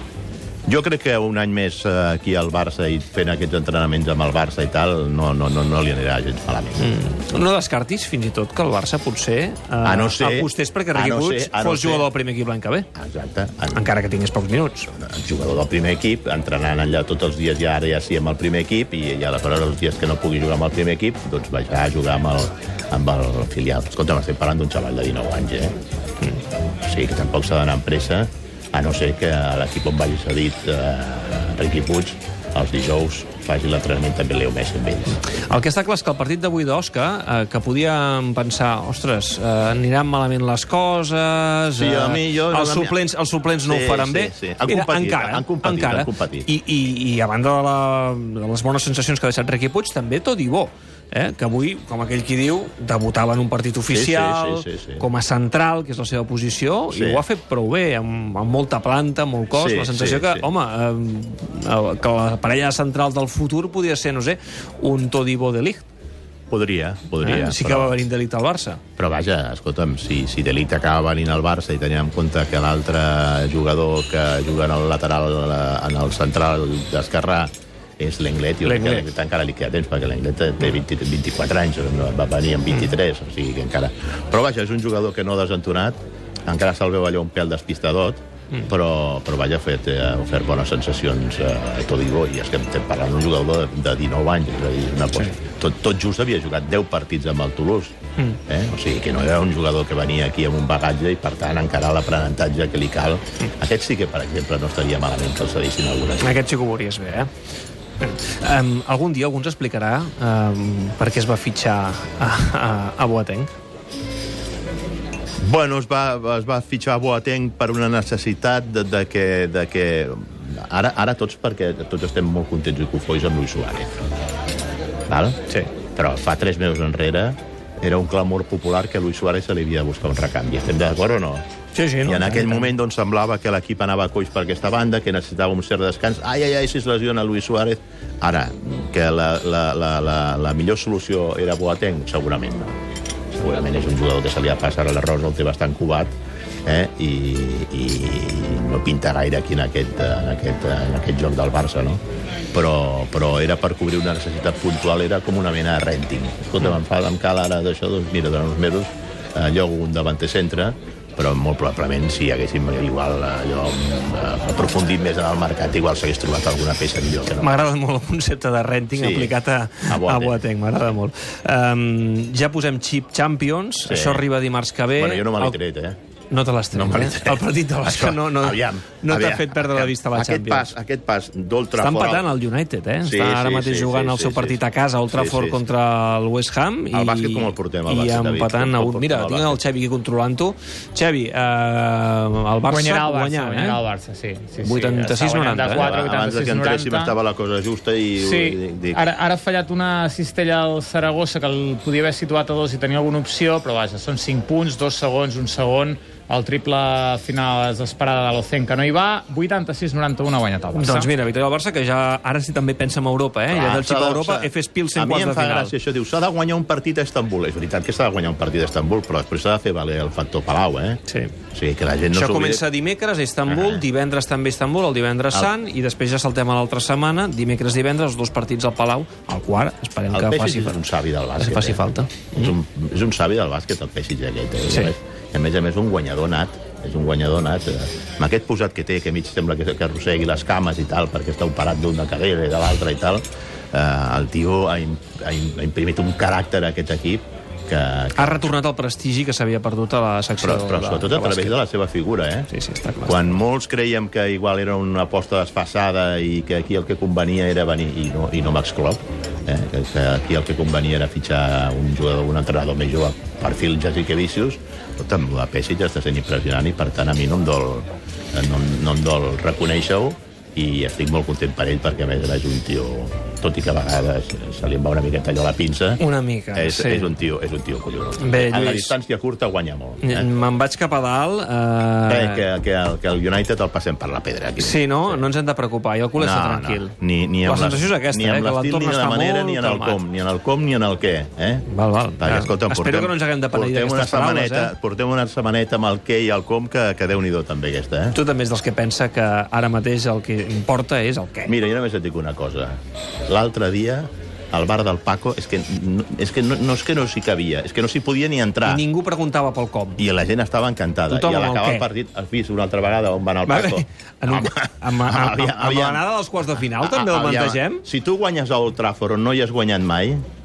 Jo crec que un any més eh, aquí al Barça i fent aquests entrenaments amb el Barça i tal, no, no, no, no li anirà gens malament. Mm. No descartis, fins i tot, que el Barça potser eh, A no ser- apostés perquè Riqui a no ser- Puig a no fos ser- jugador del primer equip l'any que ve, Exacte. En, encara que tingués pocs minuts. el jugador del primer equip, entrenant allà tots els dies, ja ara ja sí amb el primer equip, i, i aleshores els dies que no pugui jugar amb el primer equip, doncs vaig a jugar amb el, amb el filial. Escolta, estem parlant d'un xaval de 19 anys, eh? O sigui que tampoc s'ha d'anar amb pressa, a no ser que a l'equip on vagi cedit eh, Riqui Puig, els dijous faci l'entrenament també Leo Messi amb ells. El que està clar és que el partit d'avui d'Osca, eh, que podíem pensar, ostres, eh, aniran malament les coses, eh, Sí, a mi jo- els, a mi- suplents, els suplents no Sí, ho faran sí, bé... sí. Han competit, encara, han competit, encara. han competit. I, i, I a banda de, la, de les bones sensacions que ha deixat Requi Puig, també tot i bo, eh, que avui, com aquell qui diu, debutava en un partit oficial, sí, sí, sí. com a central, que és la seva posició, Sí. i ho ha fet prou bé, amb, amb molta planta, molt cos, Sí, la sensació sí, que, sí. home, home, eh, el- que la parella central del futur podria ser, no sé, un Todibo de Ligt. Podria, podria. Eh? Sí que va venir de Ligt al Barça. Però vaja, escolta'm, si, si Delict acaba venint al Barça i tenim en compte que l'altre jugador que juga en el lateral, eh, en el central d'Esquerrà, és l'Englet, jo crec que Lenglet. l'Englet encara li queda temps, perquè l'Englet té- té 20, 24 anys, no, va venir amb 23, o sigui que encara... Però vaja, és un jugador que no ha desentonat, encara se'l veu allò un pèl despistadot, però, però vaja, ha fet, eh, ha ofert bones sensacions eh, a Todibo, i és que estem parlant d'un jugador de, de 19 anys, és a dir, una cosa... Tot, tot just havia jugat 10 partits amb el Toulouse, eh? o sigui que no era un jugador que venia aquí amb un bagatge i, per tant, encara l'aprenentatge que li cal. Aquest sí que, per exemple, no estaria malament que el cedissin algunes Aquest sí que ho veuries bé, eh? Um, algun dia algú ens explicarà um, per què es va fitxar a, a, a Boateng. Bueno, es va, es va fitxar Boateng per una necessitat de, de que... De que ara, ara tots perquè tots estem molt contents i cofois amb Luis Suárez. Val? Sí. Però fa tres mesos enrere era un clamor popular que a Luis Suárez se li havia de buscar un recanvi. Estem d'acord o no? Sí, sí, no? I en aquell moment doncs, semblava que l'equip anava a coix per aquesta banda, que necessitava un cert descans. Ai, ai, ai, si es lesiona Luis Suárez. Ara, que la, la, la, la, la millor solució era Boateng? Segurament no. Segurament és un jugador que se li ha passat l'arròs, el té bastant cubat, eh? I, i no pinta gaire aquí en aquest, en aquest, en aquest joc del Barça, no? Però, però era per cobrir una necessitat puntual, era com una mena de renting. Escolta, em, fa, em cal ara d'això, doncs mira, durant uns mesos eh, llogo un davanter centre, però molt probablement si haguéssim igual eh, allò, eh, aprofundit més en el mercat, igual s'hagués trobat alguna peça millor. Que no. M'agrada molt el concepte de renting sí. Sí. aplicat a, a A Boateng. Boateng, m'agrada molt. Um, ja posem xip Champions, sí. Sí. això arriba dimarts que ve. Bueno, jo no me El- l'he tret, eh? No te l'has tret, No me l'he eh? tret. El partit de l'Osca Això, no, no, aviam, no t'ha aviam, fet perdre la aquest- vista a la aquest Champions. Pas, aquest pas d'Old Està Trafford... empatant al- el United, eh? Sí, Està ara sí, mateix sí, jugant sí, el seu sí, partit sí. a casa, Old Sí, Trafford sí, sí. contra el West Ham. El bàsquet com el portem, el I bàsquet, David? empatant a Com el un. Mira, portem, el tinc el Xavi aquí controlant-ho. Xavi, eh, el Barça guanyarà el Barça, guanyar, guanyarà el eh? Barça, sí. sí, sí. 86, Està guanyant 90, de eh? quatre, Abans de que 86, entréssim 90. estava la cosa justa i... Sí, dic, ara, ara ha fallat una cistella al Saragossa que el podia haver situat a dos i tenia alguna opció, però vaja, són 5 punts, 2 segons, un segon, el triple final desesperada de l'Ocenca no hi va, 86-91 ha guanyat el Barça. Doncs mira, victòria del Barça, que ja ara sí també pensa en Europa, eh? Ah, ja del xip a Europa, FS Pils A en mi em quarts de fa final. gràcia això, diu, s'ha de guanyar un partit a Estambul. És veritat que s'ha de guanyar un partit a Estambul, però després s'ha de fer valer el factor Palau, eh? Sí. O sigui, que la gent no Això s'oblidi- comença dimecres a Ah. Istanbul, divendres també a Istanbul, el divendres Sant, i després ja saltem a l'altra setmana, dimecres, divendres, els dos partits al Palau, el quart, esperem El que Peixis faci... és un savi del bàsquet. que faci eh? falta. És un, és un savi del bàsquet, el Peixis aquest. Eh? Sí. Sí. A, més, a més a més, un guanyador nat. És un guanyador nat. eh? Amb aquest posat que té, que mig sembla que, que arrossegui les cames i tal, perquè està operat d'una cadera i de l'altra i tal, eh, el tio ha, im, ha, im, ha imprimit un caràcter a aquest equip que... que Ha retornat el prestigi que s'havia perdut a la secció... però, però de- sobretot de a través bàsquet. de la seva figura, eh? Sí, sí, està clar. Quan molts creiem que igual era una aposta desfassada i que aquí el que convenia era venir, i no, i no Max Klopp, eh? que que aquí el que convenia era fitxar un jugador, un entrenador més jove, perfil Jasic Vicius, escolta'm, la Pessic està sent impressionant i per tant a mi no em dol, eh, no, em- no em dol reconèixer-ho i estic molt content per ell perquè a més a més és un tio tot i que a vegades se li en va una miqueta allò a la pinça. Una mica, és, sí. És un tio, és un tio collonut. Bé, a la Lluís. distància curta guanya molt. Eh? Me'n vaig cap a dalt. Eh, Eh... que, que, el, que el United el passem per la pedra. Aquí. Sí, no? No ens hem de preocupar. Jo el cul no, està tranquil. No. Ni, ni amb la sensació és les- aquesta, ni eh? amb Que l'estil, l'entorn ni de està la manera, molt ni en el calmat. com, ni en el com, ni en el què. Eh? Val, val. Perquè, escolta, Espero que no ens haguem de penedir portem una d'aquestes paraules, setmaneta, eh? Portem una setmaneta amb el què i el com, que, que déu-n'hi-do també aquesta, eh? Tu també és dels que pensa que ara mateix el que importa és el què. Mira, jo només et dic una cosa. L'altre dia, al bar del Paco, és que, no, és que no, no és que no s'hi cabia, és que no s'hi podia ni entrar. I ningú preguntava pel com. I la gent estava encantada. Tothom I a amb el l'acabar què? el partit has vist una altra vegada on va anar el Va bé, Paco. en un- amb- Home, amb- amb- aviam, amb aviam. l'anada dels quarts de final, també el Aviam, plantegem? ah, Si tu guanyes a Old Trafford on no hi has guanyat mai,